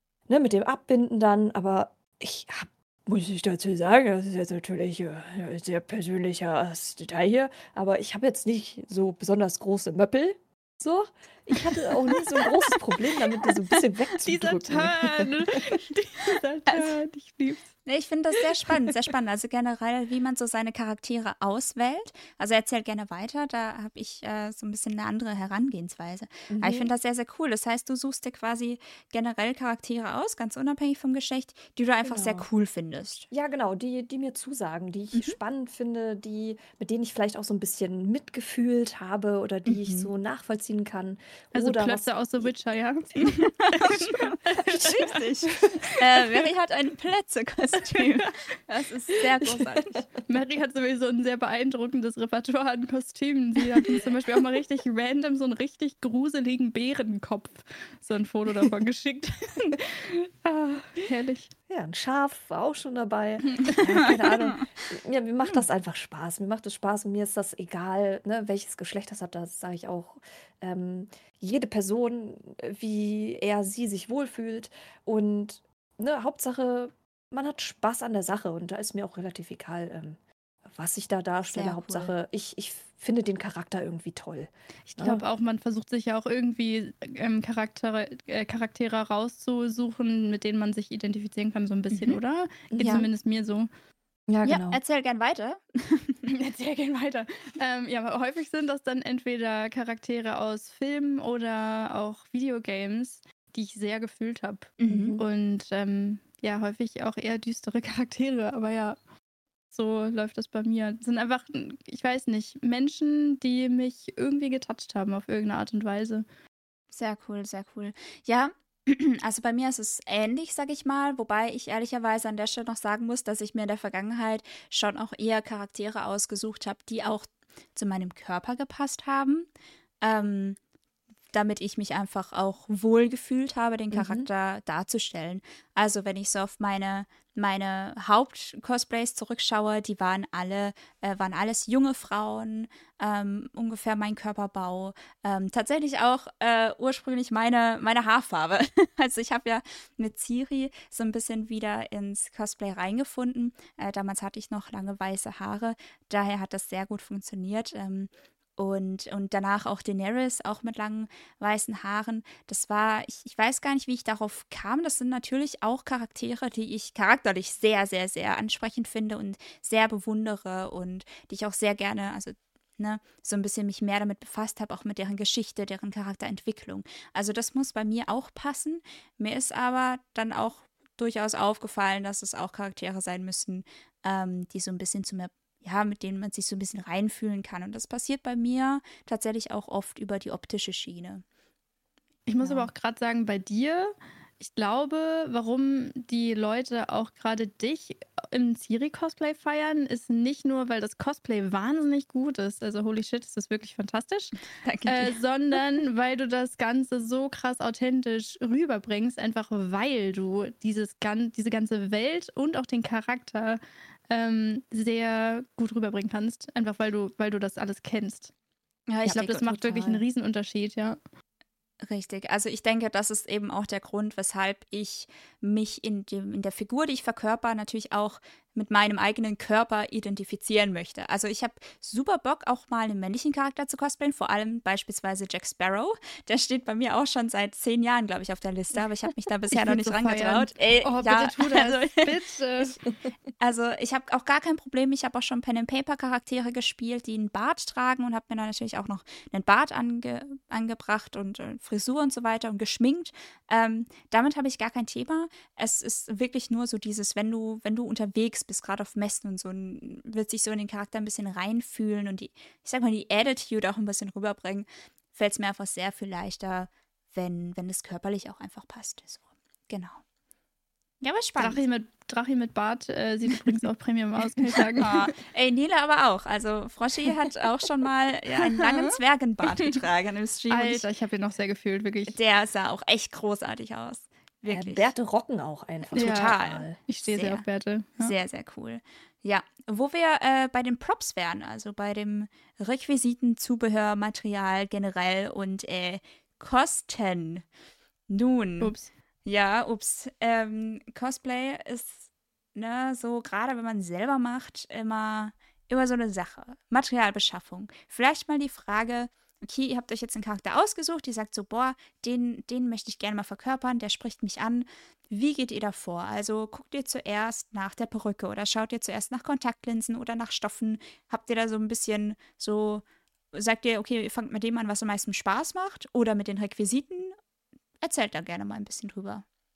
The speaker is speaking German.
ne, mit dem Abbinden dann, aber ich habe muss ich dazu sagen, das ist jetzt natürlich äh, ein sehr persönlicher Detail hier, aber ich habe jetzt nicht so besonders große Möppel. So. Ich hatte auch nie so ein großes Problem damit, die so ein bisschen wegzudrücken. Dieser Turn, dieser Turn, ich lieb's. Nee, ich finde das sehr spannend, sehr spannend. Also generell, wie man so seine Charaktere auswählt. Also erzähl gerne weiter, da habe ich äh, so ein bisschen eine andere Herangehensweise. Mhm. Aber ich finde das sehr, sehr cool. Das heißt, du suchst dir quasi generell Charaktere aus, ganz unabhängig vom Geschlecht, die du einfach genau. sehr cool findest. Ja, genau, die, die mir zusagen, die ich mhm. spannend finde, die, mit denen ich vielleicht auch so ein bisschen mitgefühlt habe oder die mhm. ich so nachvollziehen kann. Also oder Plötze aus The Witcher, ja? Richtig. äh, Mary hat ein Plätzekostüm. Kostüm. Das ist sehr großartig. Mary hat sowieso ein sehr beeindruckendes Repertoire an Kostümen. Sie hat zum Beispiel auch mal richtig random so einen richtig gruseligen Bärenkopf, so ein Foto davon geschickt. ah, herrlich. Ja, ein Schaf war auch schon dabei. Ja, keine Ahnung. Mir, mir, macht das einfach Spaß. Mir macht es Spaß und mir ist das egal, ne, welches Geschlecht das hat. Das sage ich auch. Ähm, jede Person, wie er, sie sich wohlfühlt. Und ne, Hauptsache, man hat Spaß an der Sache und da ist mir auch relativ egal, ähm, was ich da darstelle. Sehr Hauptsache, cool. ich, ich finde den Charakter irgendwie toll. Ich glaube ja. auch, man versucht sich ja auch irgendwie ähm, Charaktere, äh, Charaktere rauszusuchen, mit denen man sich identifizieren kann, so ein bisschen, mhm. oder? Geht ja. zumindest mir so. Ja, genau. Ja, erzähl gern weiter. erzähl gern weiter. Ähm, ja, häufig sind das dann entweder Charaktere aus Filmen oder auch Videogames, die ich sehr gefühlt habe. Mhm. Und ähm, ja häufig auch eher düstere Charaktere, aber ja, so läuft das bei mir. Das sind einfach, ich weiß nicht, Menschen, die mich irgendwie getoucht haben auf irgendeine Art und Weise. Sehr cool, sehr cool. Ja, also bei mir ist es ähnlich, sag ich mal, wobei ich ehrlicherweise an der Stelle noch sagen muss, dass ich mir in der Vergangenheit schon auch eher Charaktere ausgesucht habe, die auch zu meinem Körper gepasst haben. Ähm, damit ich mich einfach auch wohl gefühlt habe, den mhm. Charakter mhm. darzustellen. Also wenn ich so auf meine meine Haupt-Cosplays zurückschaue, die waren alle, äh, waren alles junge Frauen, ähm, ungefähr mein Körperbau. Ähm, tatsächlich auch äh, ursprünglich meine, meine Haarfarbe. also ich habe ja mit Ciri so ein bisschen wieder ins Cosplay reingefunden. Äh, damals hatte ich noch lange weiße Haare, daher hat das sehr gut funktioniert. Ähm, und, und danach auch Daenerys, auch mit langen weißen Haaren. Das war, ich, ich weiß gar nicht, wie ich darauf kam. Das sind natürlich auch Charaktere, die ich charakterlich sehr, sehr, sehr ansprechend finde und sehr bewundere und die ich auch sehr gerne, also Ne, so ein bisschen mich mehr damit befasst habe, auch mit deren Geschichte, deren Charakterentwicklung. Also das muss bei mir auch passen. Mir ist aber dann auch durchaus aufgefallen, dass es auch Charaktere sein müssen, ähm, die so ein bisschen zu mir ja, mit denen man sich so ein bisschen reinfühlen kann. Und das passiert bei mir tatsächlich auch oft über die optische Schiene. Ich muss ja. aber auch gerade sagen, bei dir, ich glaube, warum die Leute auch gerade dich im Siri-Cosplay feiern, ist nicht nur, weil das Cosplay wahnsinnig gut ist, also holy shit, ist das wirklich fantastisch, Danke äh, sondern weil du das Ganze so krass authentisch rüberbringst, einfach weil du dieses, diese ganze Welt und auch den Charakter ähm, sehr gut rüberbringen kannst. Einfach weil du, weil du das alles kennst. Ja, ich, ich glaube, das macht total. wirklich einen Riesenunterschied, ja. Richtig. Also ich denke, das ist eben auch der Grund, weshalb ich mich in, dem, in der Figur, die ich verkörper, natürlich auch mit meinem eigenen Körper identifizieren möchte. Also ich habe super Bock, auch mal einen männlichen Charakter zu cosplayen, vor allem beispielsweise Jack Sparrow. Der steht bei mir auch schon seit zehn Jahren, glaube ich, auf der Liste, aber ich habe mich da bisher noch nicht so rangetraut. Ey, oh, ja, bitte tu das, also, bitte. also ich habe auch gar kein Problem. Ich habe auch schon Pen-and-Paper-Charaktere gespielt, die einen Bart tragen und habe mir dann natürlich auch noch einen Bart ange angebracht und äh, Frisur und so weiter und geschminkt. Ähm, damit habe ich gar kein Thema. Es ist wirklich nur so dieses, wenn du, wenn du unterwegs bist, gerade auf Messen und so, wird sich so in den Charakter ein bisschen reinfühlen und die, ich sag mal, die Attitude auch ein bisschen rüberbringen, fällt es mir einfach sehr viel leichter, wenn, wenn es körperlich auch einfach passt. So, genau. Ja, aber spannend. Drachi mit, Drachi mit Bart äh, sieht übrigens auch Premium aus, kann ich sagen. Oh, ey, Nele aber auch. Also Froschi hat auch schon mal ja, einen langen Zwergenbart getragen im Stream. Alter, ich habe ihn noch sehr gefühlt, wirklich. Der sah auch echt großartig aus. Wirklich. Ja, Bärte rocken auch einfach. Ja, Total. Ich stehe sehr, sehr, auf Bärte. Ja. Sehr, sehr cool. Ja, wo wir äh, bei den Props wären, also bei dem Requisiten, Zubehör, Material generell und äh, Kosten. Nun. Ups. Ja, ups. Ähm, Cosplay ist ne, so gerade wenn man selber macht, immer, immer so eine Sache. Materialbeschaffung. Vielleicht mal die Frage, okay, ihr habt euch jetzt einen Charakter ausgesucht, die sagt so, boah, den, den möchte ich gerne mal verkörpern, der spricht mich an. Wie geht ihr da vor? Also guckt ihr zuerst nach der Perücke oder schaut ihr zuerst nach Kontaktlinsen oder nach Stoffen? Habt ihr da so ein bisschen so, sagt ihr, okay, ihr fangt mit dem an, was am meisten Spaß macht oder mit den Requisiten? Erzählt da gerne mal ein bisschen drüber.